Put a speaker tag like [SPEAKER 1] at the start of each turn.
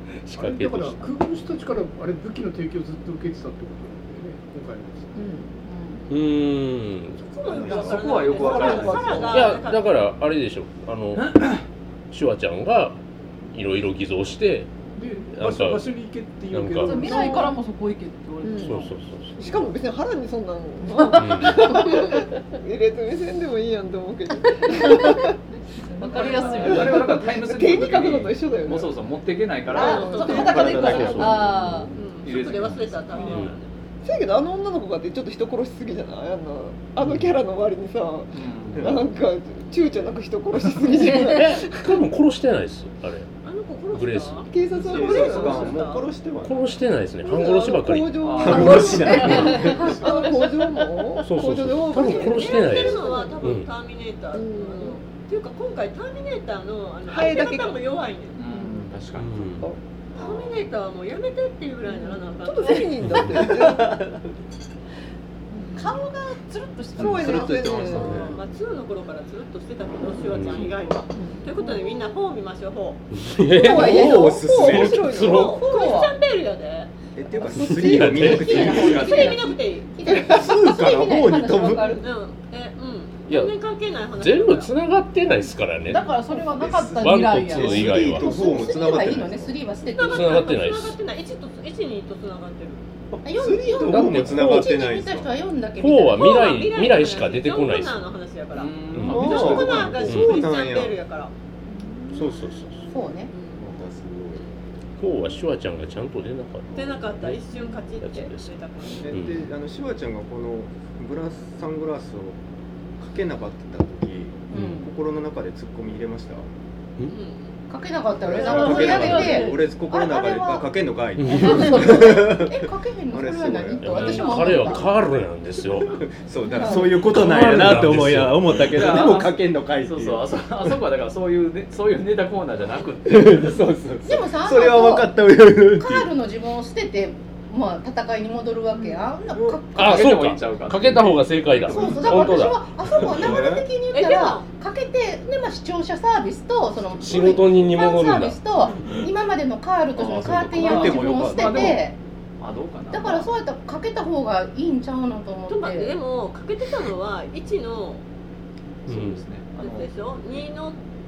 [SPEAKER 1] 仕
[SPEAKER 2] あれ
[SPEAKER 1] 掛け
[SPEAKER 2] だか
[SPEAKER 1] と
[SPEAKER 2] ら
[SPEAKER 1] して
[SPEAKER 2] 空軍の人たちからあれ武器の提供をずっと受けてたってことなんだよね
[SPEAKER 1] うーん
[SPEAKER 3] そこはよくわからない
[SPEAKER 4] サラが
[SPEAKER 1] いやだからあれでしょあの シュワちゃんがいろいろ偽造して
[SPEAKER 2] 今回のやつ
[SPEAKER 1] なんか
[SPEAKER 2] で場所場所に行けって言う
[SPEAKER 1] な
[SPEAKER 2] け
[SPEAKER 1] ん
[SPEAKER 2] ど
[SPEAKER 1] か
[SPEAKER 5] そう未来からもそこ行けって言われて
[SPEAKER 1] そう
[SPEAKER 5] た、
[SPEAKER 1] そうそう
[SPEAKER 6] しかも別に腹にそんなん
[SPEAKER 1] そう、
[SPEAKER 6] 入れ墨せんでもいいやんと思うけど
[SPEAKER 5] わかりやすい
[SPEAKER 3] あ
[SPEAKER 5] よ
[SPEAKER 3] れ
[SPEAKER 5] ね
[SPEAKER 3] はなんかタイムスリ
[SPEAKER 6] 手
[SPEAKER 3] ップ
[SPEAKER 6] に書くのと一緒だよ
[SPEAKER 3] も
[SPEAKER 6] ね
[SPEAKER 3] うそうそう持っていけないか
[SPEAKER 5] あ
[SPEAKER 3] ら
[SPEAKER 5] ーちょっと裸で行く
[SPEAKER 1] そう
[SPEAKER 5] ああ
[SPEAKER 4] うんショックで忘れたターミネ ーターね
[SPEAKER 6] せやけどあの女の子がってちょっと人殺しすぎじゃないあんなあのキャラの割にさ
[SPEAKER 3] うん
[SPEAKER 6] なんか躊躇なく人殺しすぎじゃない
[SPEAKER 1] え多分殺してないですあれ
[SPEAKER 4] あの子殺した
[SPEAKER 1] グレース
[SPEAKER 6] 警察は
[SPEAKER 7] そう
[SPEAKER 6] こ
[SPEAKER 7] そう
[SPEAKER 6] れ
[SPEAKER 7] そうもう殺しては
[SPEAKER 1] 殺してないですね半殺しばかり
[SPEAKER 6] 工場
[SPEAKER 3] あ
[SPEAKER 7] 半
[SPEAKER 3] ー
[SPEAKER 7] 殺しじゃない
[SPEAKER 6] あの工場も
[SPEAKER 1] そうそうそう
[SPEAKER 6] 工場で大
[SPEAKER 1] 多分殺してない
[SPEAKER 4] 狙って
[SPEAKER 1] で
[SPEAKER 4] る
[SPEAKER 1] す
[SPEAKER 4] のは多
[SPEAKER 1] うん
[SPEAKER 4] 分ターミネーターとあの
[SPEAKER 6] うん
[SPEAKER 4] っていうか今回ターミネーターのあの
[SPEAKER 6] ハエだ
[SPEAKER 4] 相
[SPEAKER 6] け
[SPEAKER 4] 手
[SPEAKER 6] か
[SPEAKER 4] 方も弱いね
[SPEAKER 3] うん確かに
[SPEAKER 4] ターミネーターはもうやめてっていうぐらいならなあかん
[SPEAKER 6] ちょっと責任だってね
[SPEAKER 5] 顔がつるっとしてた
[SPEAKER 6] そうやね
[SPEAKER 7] つるっとしてましたね
[SPEAKER 4] まあ2の頃からずっとしてたけどシュワちゃん以外はということでみんな本を見ましょう本
[SPEAKER 6] とはいえ
[SPEAKER 7] もうおすすめ
[SPEAKER 6] 面白い
[SPEAKER 1] そう
[SPEAKER 6] よ
[SPEAKER 4] クリスチャンベールやで
[SPEAKER 7] えっていうか3を見なくていい
[SPEAKER 4] それ見なくていい
[SPEAKER 7] 通貨の方に飛ぶ
[SPEAKER 4] うんえうん
[SPEAKER 1] いや
[SPEAKER 4] 全然関係ない話
[SPEAKER 1] 全部
[SPEAKER 4] だか
[SPEAKER 1] つながってないですからね
[SPEAKER 5] だからそれはなかった未来や
[SPEAKER 1] ワンコツ以外は
[SPEAKER 7] 3と4もつながって
[SPEAKER 8] いいの
[SPEAKER 7] な
[SPEAKER 8] ね
[SPEAKER 7] い
[SPEAKER 8] 3は捨てて
[SPEAKER 4] ら
[SPEAKER 1] つながってないで
[SPEAKER 4] つ
[SPEAKER 1] す
[SPEAKER 4] ながってない1と12とつながってる
[SPEAKER 7] 3と4もつながってない
[SPEAKER 8] 見た人は4だけ
[SPEAKER 1] 4は
[SPEAKER 4] 本
[SPEAKER 1] 未来未来しか出てこない
[SPEAKER 4] で
[SPEAKER 1] ですす
[SPEAKER 4] ジョン・コナーの話やから
[SPEAKER 3] う
[SPEAKER 4] ジ
[SPEAKER 3] ん
[SPEAKER 1] うん
[SPEAKER 4] ョン・コナーがクリスチ
[SPEAKER 7] そうな
[SPEAKER 4] ャ
[SPEAKER 7] ん
[SPEAKER 4] ン
[SPEAKER 7] や
[SPEAKER 4] ベールやから
[SPEAKER 1] そうそうそう
[SPEAKER 8] そうね
[SPEAKER 1] そう今日はシュワちゃんがちゃんと出なかった
[SPEAKER 4] 出なかった一瞬勝ちって
[SPEAKER 1] やつです
[SPEAKER 4] 出たから
[SPEAKER 7] えであのシュワちゃんがこのグラスサングラスをかけなかった時
[SPEAKER 1] うん
[SPEAKER 7] 心の中でツッコミ入れました
[SPEAKER 4] うん
[SPEAKER 8] かけなかったら
[SPEAKER 7] 俺
[SPEAKER 8] なんか盛り上げて
[SPEAKER 7] 俺心の中でかけんのかいって
[SPEAKER 8] えかけへんのそれは何
[SPEAKER 1] い
[SPEAKER 8] と
[SPEAKER 1] や
[SPEAKER 8] 私
[SPEAKER 1] ね
[SPEAKER 8] も思った
[SPEAKER 1] 彼はカールなんですよ
[SPEAKER 7] そうだからそういうことなんやなと思いや思ったけどでもかけんのかいって
[SPEAKER 3] そ
[SPEAKER 7] いうう
[SPEAKER 3] そうあそあそこはだからそういうねそういうネタコーナーじゃなくて
[SPEAKER 7] そうそう
[SPEAKER 8] でもさ
[SPEAKER 7] それは分かった上で
[SPEAKER 8] カールの自分を捨ててまあ戦いに戻るわけやあんなか
[SPEAKER 1] あ
[SPEAKER 3] かけて
[SPEAKER 1] そう
[SPEAKER 3] もいいんちゃう
[SPEAKER 1] か
[SPEAKER 3] か
[SPEAKER 1] かけた方が正解だ
[SPEAKER 8] そうそうだから
[SPEAKER 1] 本当
[SPEAKER 8] 私
[SPEAKER 1] だ
[SPEAKER 8] はあそこは流れ的に言ったら
[SPEAKER 4] え
[SPEAKER 8] かけてでまあ視聴者サービスとその
[SPEAKER 1] 仕事人に戻
[SPEAKER 8] ファ
[SPEAKER 1] る
[SPEAKER 8] ン
[SPEAKER 1] んだ
[SPEAKER 8] サービスと今までのカールとそのカーテン屋の自分を捨てて
[SPEAKER 3] あどうかな
[SPEAKER 8] だからそうやったらかけた方がいいんちゃうのと思
[SPEAKER 4] とか
[SPEAKER 8] っ
[SPEAKER 4] で
[SPEAKER 8] て
[SPEAKER 4] もかけてたのは1の
[SPEAKER 1] う
[SPEAKER 3] そうで
[SPEAKER 1] ん
[SPEAKER 3] すねあの
[SPEAKER 4] でしょ2の